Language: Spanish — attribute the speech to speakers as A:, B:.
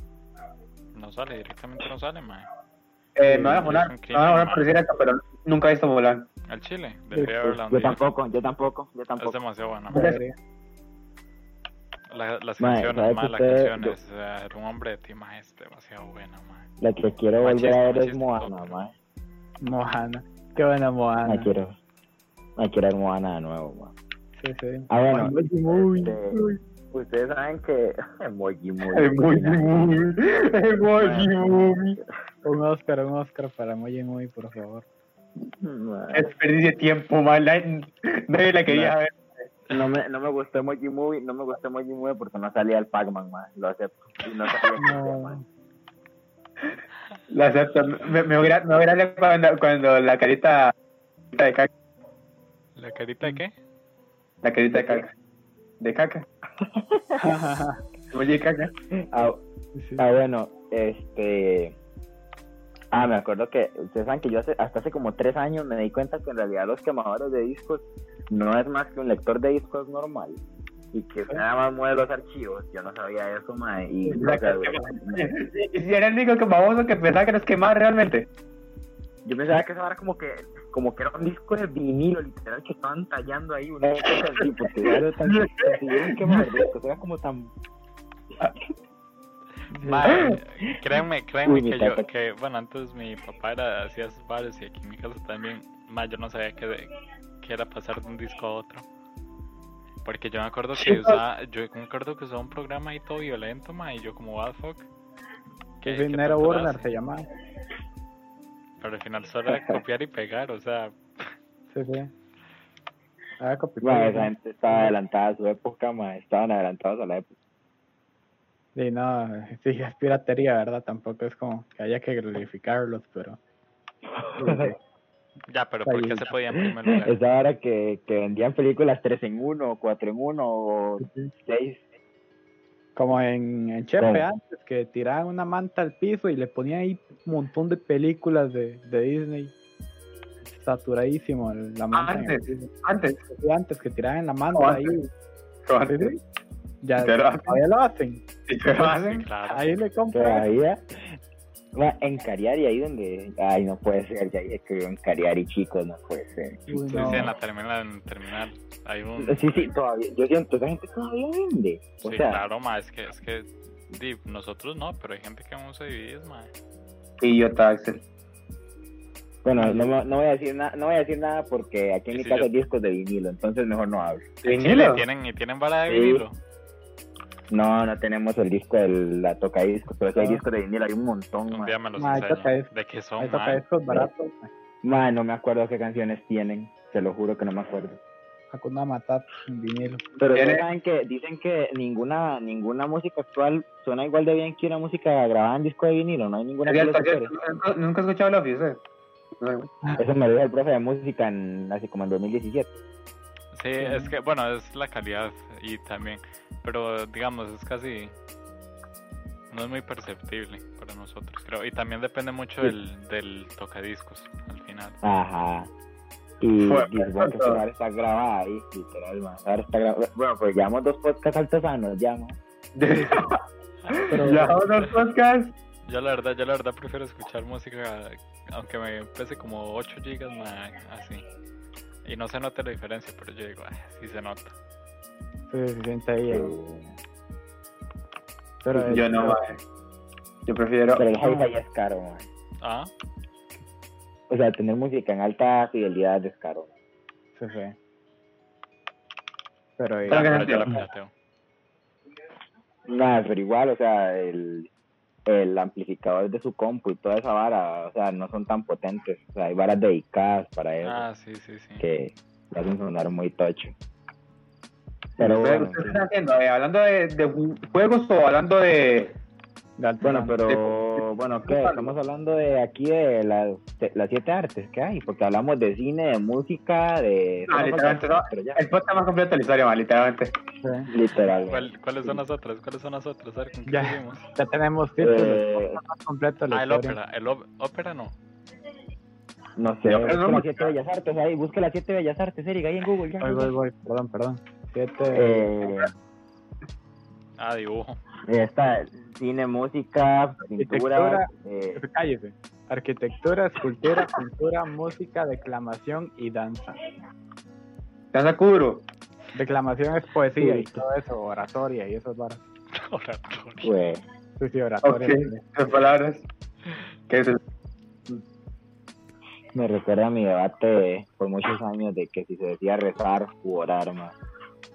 A: no sale, directamente no sale, mae.
B: Eh, me van a poner, me van a poner por decir esto, pero nunca he visto Mulan.
A: Al chile, debería haberla
C: pues, Yo
A: donde yo-
C: tampoco, yo tampoco, yo
A: Es
C: tampoco.
A: demasiado buena. mae.
B: Entonces,
A: La- las
C: Mae,
A: canciones,
C: ¿sabes
A: mae,
C: qué
A: las
C: ustedes-
A: canciones. o sea, era un hombre de ti, mae, es demasiado buena, mae.
C: La que quiero volver
A: Machista,
C: a ver es
A: machista,
C: Moana,
A: no,
C: ma.
D: Moana. Qué buena Moana.
C: La quiero, la quiero ver Moana de nuevo, ma.
D: Sí, sí.
C: Ah, bueno.
D: Moana, muy,
C: este,
D: muy.
C: Ustedes saben que... Emoji, emoji.
B: Emoji Movie. Emoji Movie.
D: Un Oscar, un Oscar para Moji Muy, por favor.
C: Ma.
B: Desperdicio de tiempo, man. La- Nadie la quería
C: No.
B: ver.
C: No me, no me gustó Emoji Movie, no me gustó Emoji Movie porque no salía el Pac-Man más, lo acepto. Y no salía el Pac-Man más.
D: No.
B: La acepto. Me, me hubiera, me hubiera leído cuando, cuando la carita de caca.
A: ¿La carita de qué?
B: La carita de caca. De caca. Oye, caca.
C: Ah,
D: Sí.
C: ah, bueno, este... Ah, me acuerdo que, ustedes saben que yo hace- hasta hace como tres años me di cuenta que en realidad los quemadores de discos no es más que un lector de discos normal y que nada más mueve los archivos, yo no sabía eso, ma, y...
B: La
C: o sea,
B: caca. Y si era el único que baboso que pensaba que nos quemaba realmente.
C: Yo pensaba que eso era como que como que era un disco de vinilo, literal, que estaban tallando ahí una cosa así, porque era tan consiguieron quemar discos, era como tan...
A: Mae, créanme, créanme
C: Uy, mi
A: eh, que yo,
C: tata.
A: que, bueno, antes mi papá era, hacía sus bares y aquí en mi casa también, más yo no sabía que, de- que era pasar de un disco a otro. Porque yo me acuerdo que
B: Chicos.
A: usaba, yo me acuerdo que usaba un programa ahí todo violento, ma, y yo como what the fuck. ¿qué- qué
D: Sí, Nero
A: tanto le
D: Burner
A: hace?
D: se llama.
A: Pero al final solo era copiar y pegar, o sea,
D: Sí, sí. Ah, copy
C: Bueno, esa
D: paste.
C: gente estaba adelantada a su época, ma, estaban adelantados a la época.
D: Sí, no, sí, es piratería, ¿verdad? Tampoco es como que haya que glorificarlos, pero.
A: ya, pero ¿por qué se podía en primer lugar?
C: Esa hora que, que vendían películas 3 en 1, 4 en 1, o 6.
D: Como en, en Chepe
C: Claro.
D: antes, que tiraban una manta al piso y le ponían ahí un montón de películas de, de Disney. Saturadísimo el- la manta. en el
B: Antes,
D: piso.
B: antes.
D: Sí, antes que tiraban la manta
B: No,
D: ahí.
B: antes. Pero
D: Sí,
B: antes.
D: sí. Ya,
B: Pero-
D: todavía lo hacen.
B: Si te lo
A: Sí,
B: hacen.
A: claro.
D: Ahí le compran.
C: Todavía. Ma, en Cariari, ahí donde. Ay, no puede ser, ya escribió en Cariari, chicos, no puede ser.
D: Uy,
A: Sí,
D: no.
A: sí, en la terminal, en la terminal. Hay un...
C: Sí, sí, todavía. Yo siento, esa gente todavía vende. O
A: Sí,
C: sea,
A: claro, ma, es que, es que, di, nosotros no, pero hay gente que aún se divide, ma.
B: Idiota, Axel.
C: Bueno, no, me- no voy a decir nada, no voy a decir nada porque aquí en mi
A: Sí,
C: casa
A: yo-
C: hay discos de vinilo, entonces mejor no hablo.
B: ¿Vinilo?
A: Y tienen, y tienen vara de
C: Sí.
A: vinilo.
C: No, no tenemos el disco de la tocadiscos, pero sí hay
D: Ah.
C: discos de vinilo, hay un montón,
A: Un
C: man.
A: día me los
D: Ma, ahí toca
A: enseñan.
D: eso.
A: ¿De qué
D: Ahí
A: son,
D: toca
A: man?
D: estos baratos. ma.
C: Man, no me acuerdo qué canciones tienen, se lo juro que no me acuerdo.
D: Hakuna Matata en vinilo.
C: Pero
B: Tiene-
C: saben que dicen que ninguna ninguna música actual suena igual de bien que una música grabada en disco de vinilo, no hay ninguna que
B: Ariel,
C: lo
B: por
C: supere.
B: cierto, nunca- Nunca he escuchado Love You, ¿sabes? No,
C: Eso me lo dijo el profe de música en, así como en 2017.
A: Sí, es que, bueno, es la calidad y también. Pero, digamos, es casi. No es muy perceptible para nosotros, creo. Y también depende mucho del, del tocadiscos al final.
C: Ajá. Y
B: Fue-
C: Disbox ahora está grabada ahí, literal, man. Ahora está grabada. Bueno, pues llevamos dos podcasts artesanos, ya, man.
D: Pero-
B: Ya, otro podcast.
A: Yo, la verdad, yo la verdad prefiero escuchar música, aunque me pese como 8 gigas, ma, así. Y no se nota la diferencia, pero yo digo, "Ah, sí se nota.
D: Sí, se siente ahí. eh. Pero, eh,
B: Yo no, ma. Yo prefiero.
C: Pero el hi-fi es caro, man.
A: Ah,
C: O sea, tener música en alta fidelidad es caro.
D: Sí, sí. Pero, eh,
B: Pero que-
A: pero yo la pirateo.
C: Nada, pero igual, o sea, el, el amplificador de su compu y toda esa vara, o sea, no son tan potentes. O sea, hay varas dedicadas para eso
A: Ah, sí, sí, sí.
C: que lo hacen sonar muy tocho. Pero
B: Pero
C: bueno,
B: ¿Ustedes qué están haciendo? Eh, ¿Hablando de, de ju- juegos o hablando de.?
D: de alto
C: bueno,
D: mando.
C: pero bueno, ¿qué? Estamos hablando de aquí de las, de las siete artes que hay, porque hablamos de cine, de música, de.
B: No, Ah, literalmente no.
C: Pero ya,
B: El podcast más completo de la historia, ma, literalmente.
D: Sí.
C: literal.
A: ¿Cuál- ¿Cuáles son las otras? ¿Cuáles son las otras? A ver, ¿con qué
D: Ya.
A: seguimos?
D: Ya tenemos títulos
C: Eh,
D: más completos. de la
A: Ah, el
D: historia.
A: ópera. El op- ópera no.
C: no sé,
B: Yo creo
C: busque
B: que-
C: las siete bellas artes ahí, busque las siete bellas artes, Erika, ahí en Google. Ya,
D: Voy, voy, voy. Perdón, perdón. Siete.
C: Eh,
A: Ah, dibujo.
C: Está cine, música, pintura, eh,
D: Cállese. Arquitectura, escultura, pintura, música, declamación y danza.
B: Danza Kuduro.
D: Declamación es poesía y
C: Sí.
D: todo eso, oratoria y esas varas.
A: Oratorio.
C: güey.
D: Sí, sí,
B: Ok,
D: oratoria.
B: sus palabras. Que se-
C: Me recuerda a mi debate por muchos años de que si se decía rezar u orar más.